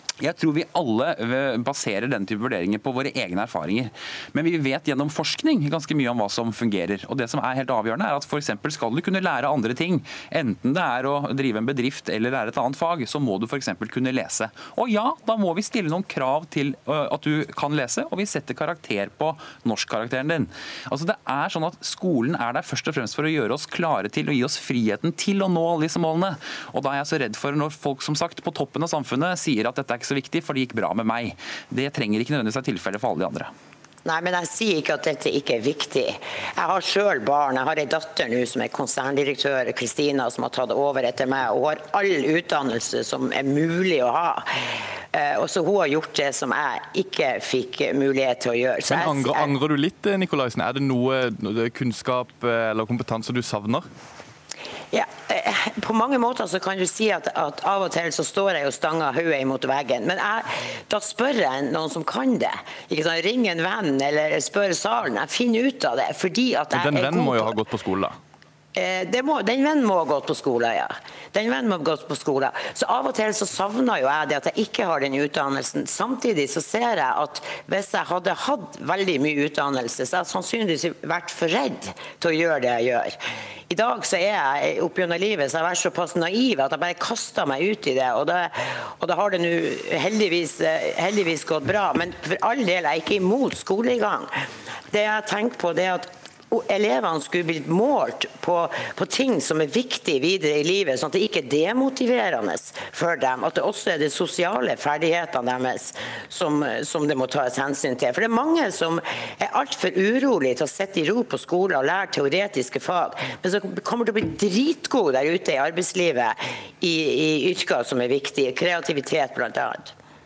Jeg tror vi alle eh, baserer den type vurderinger på våre egne erfaringer. Men vi vet gjennom forskning ganske mye om hva som fungerer. Og det som er helt avgjørende er at f.eks. skal du kunne lære andre ting, enten det er å drive en bedrift eller lære et annet fag, så må du f.eks. kunne lese. Og ja, da må vi stille noen krav til at du kan lese, og vi setter karakter på norskkarakteren din. Altså det er sånn at Skolen er der først og fremst for å gjøre oss klare til å gi oss friheten til å nå alle disse målene. Og da er jeg så redd for når folk som sagt på toppen av samfunnet sier at dette er ikke så viktig, for det gikk bra med meg. Det trenger ikke nødvendigvis være tilfellet for alle de andre. Nei, men jeg sier ikke at dette ikke er viktig. Jeg har sjøl barn. Jeg har ei datter nå som er konserndirektør, Kristina, som har tatt over etter meg. og har all utdannelse som er mulig å ha. Eh, Og så hun har gjort det som jeg ikke fikk mulighet til å gjøre. Så Men angrer, jeg- angrer du litt, Nikolaisen? Er det noe noe kunnskap eh, eller kompetanse du savner? Ja, eh, på mange måter så kan du si at, at av og til så står jeg og stanger hodet imot veggen. Men jeg, da spør jeg noen som kan det. Ikke sant? Ring en venn eller spør salen. Jeg finner ut av det. fordi at jeg Den vennen må jo ha gått på skole, da. Eh, det må, den vennen må ha gått på skole, ja. Den vennen må ha gått på skole. Så av og til så savner jo jeg det at jeg ikke har den utdannelsen. Samtidig så ser jeg at hvis jeg hadde hatt veldig mye utdannelse, så hadde jeg sannsynligvis vært for redd til å gjøre det jeg gjør. I dag så er jeg oppgjennom livet så jeg har vært såpass naiv at jeg bare kaster meg ut i det. Og da, og det har det nå heldigvis, heldigvis gått bra. Men for all del er jeg ikke imot skolegang. Det jeg tenker på, det er at elevene skulle blitt målt på, på ting som er viktige videre i livet, sånn at det ikke er demotiverende for dem. At det også er de sosiale ferdighetene deres som, som det må tas hensyn til. For det er mange som er altfor urolige til å sitte i ro på skolen og lære teoretiske fag, men som kommer til å bli dritgode der ute i arbeidslivet i, i yrker som er viktige. Kreativitet, blant annet.